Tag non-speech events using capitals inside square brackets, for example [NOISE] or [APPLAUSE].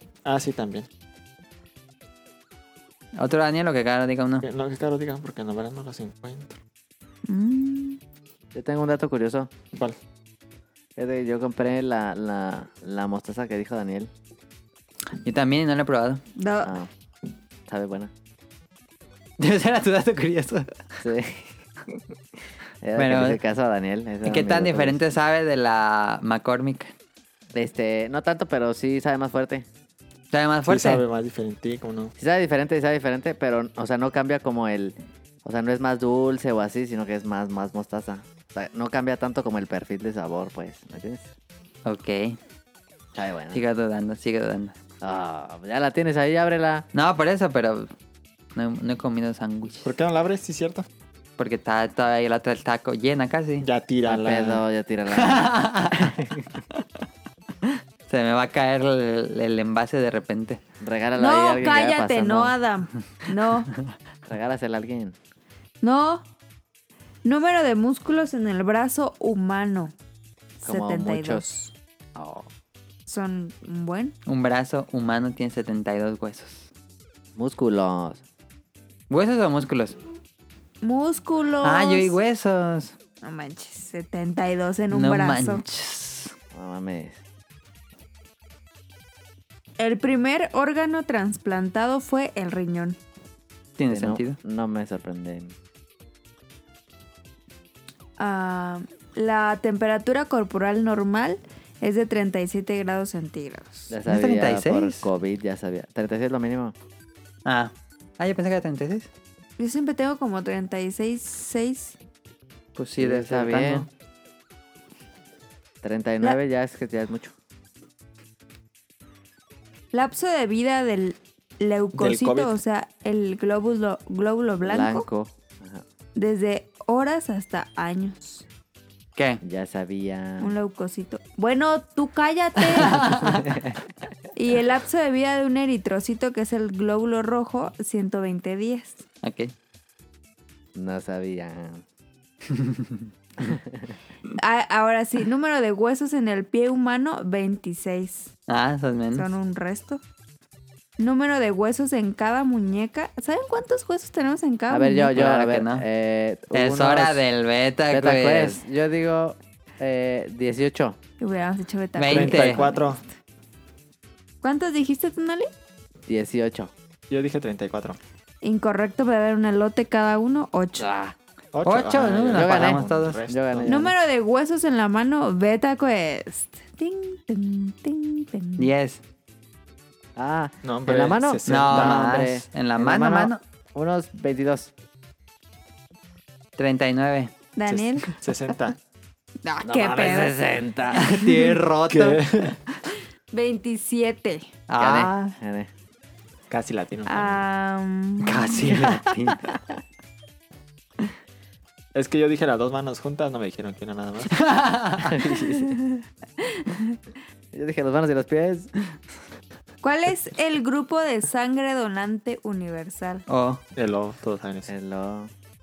Ah, sí, también. Otro Daniel, lo que cada diga uno. Que- No, que claro, digan, porque en la verdad no los encuentro. Mm. Yo tengo un dato curioso. Vale. Fíjate que Yo compré la, la, la mostaza que dijo Daniel. Yo también no lo he probado. [LAUGHS] No, Ah, sabe buena. Ese era tu dato curioso. Sí. [LAUGHS] Era Bueno, bueno, que le hice caso a Daniel. ese ¿Y era qué mi tan dato diferente sabe de la McCormick? curioso. Este, no tanto, pero sí sabe más fuerte. ¿Sabe más Sí fuerte? sabe más diferente, como no. Sí sabe diferente, sí sabe diferente, pero, o sea, no cambia como el... O sea, no es más dulce o así, sino que es más, más mostaza. O sea, no cambia tanto como el perfil de sabor, pues. ¿Me entiendes? Ok, Sabe buena. siga dudando, siga dudando. Ah, ya la tienes ahí, ábrela. No, por eso, pero no, no he comido sándwich. ¿Por qué no la abres? Sí, cierto. Porque está todavía la otra está co- llena casi. Ya Al tírala. pedo, ya tírala. [LAUGHS] Se me va a caer el, el envase de repente. Regálala ahí a no alguien que vaya cállate, pasando. no, Adam. [LAUGHS] No, Regálasela a alguien. no. Número de músculos en el brazo humano. Como 72. muchos. Oh. Son un buen. Un brazo humano tiene 72 huesos. Músculos. ¿Huesos o músculos? Músculos. Ah, yo y huesos. No manches, 72 en un no brazo. manches. No mames. El primer órgano trasplantado fue el riñón. Tiene Sí, no- sentido. No, me sorprende. Ah, la temperatura corporal normal es de 37 grados centígrados. Ya ¿Es sabía 36? por COVID, ya sabía. 36 es lo mínimo. Ah. Ah, yo pensé que era 36. Yo siempre tengo como 36, 6. Pues sí, de está ser bien. tanto. 39 ya es que ya es mucho. Lapso de vida del leucocito, Del COVID. o sea, el glóbulo, glóbulo blanco, Ajá. desde horas hasta años. ¿Qué? Ya sabía. Un leucocito. Bueno, tú cállate. y el lapso de vida de un eritrocito, que es el glóbulo rojo, 120 días. Ok. No sabía. A- Ah, ahora sí, número de huesos en el pie humano, 26. Ah, son menos. Son un resto. Número de huesos en cada muñeca. ¿Saben cuántos huesos tenemos en cada A ver, yo, muñeca? yo, a Claro que ver. no. eh, Es unos hora del beta, Beta quiz. Quest. Yo digo eh, 18. Y Hubiéramos hecho beta. Veinte. 34. ¿Cuántos dijiste, Tonali? 18. Yo dije 34. Incorrecto, va a haber un elote cada uno, 8. Ah, Ocho. Ocho, Ah, ¿no? ya, Nos ya. pagamos Con el todos. resto. Yo gané. Número de huesos en la mano, Beta Quest. Ting, ting, ting, ting. 10. ah No, hombre, ¿en la mano? sesenta. No, No, más. hombre. En la mano, mano. Unos 22. 39. [LAUGHS] Daniel. ses- 60. Ah, qué [LAUGHS] pedo. 60. [LAUGHS] Tiene roto. ¿Qué? 27. Ah, Gané. Casi Ah. Ah, latino. Am, casi. Es que yo dije las dos manos juntas, no me dijeron que era nada más. Yo dije los manos y los pies. ¿Cuál es el grupo de sangre donante universal? Oh. El O, todos saben eso. Hello.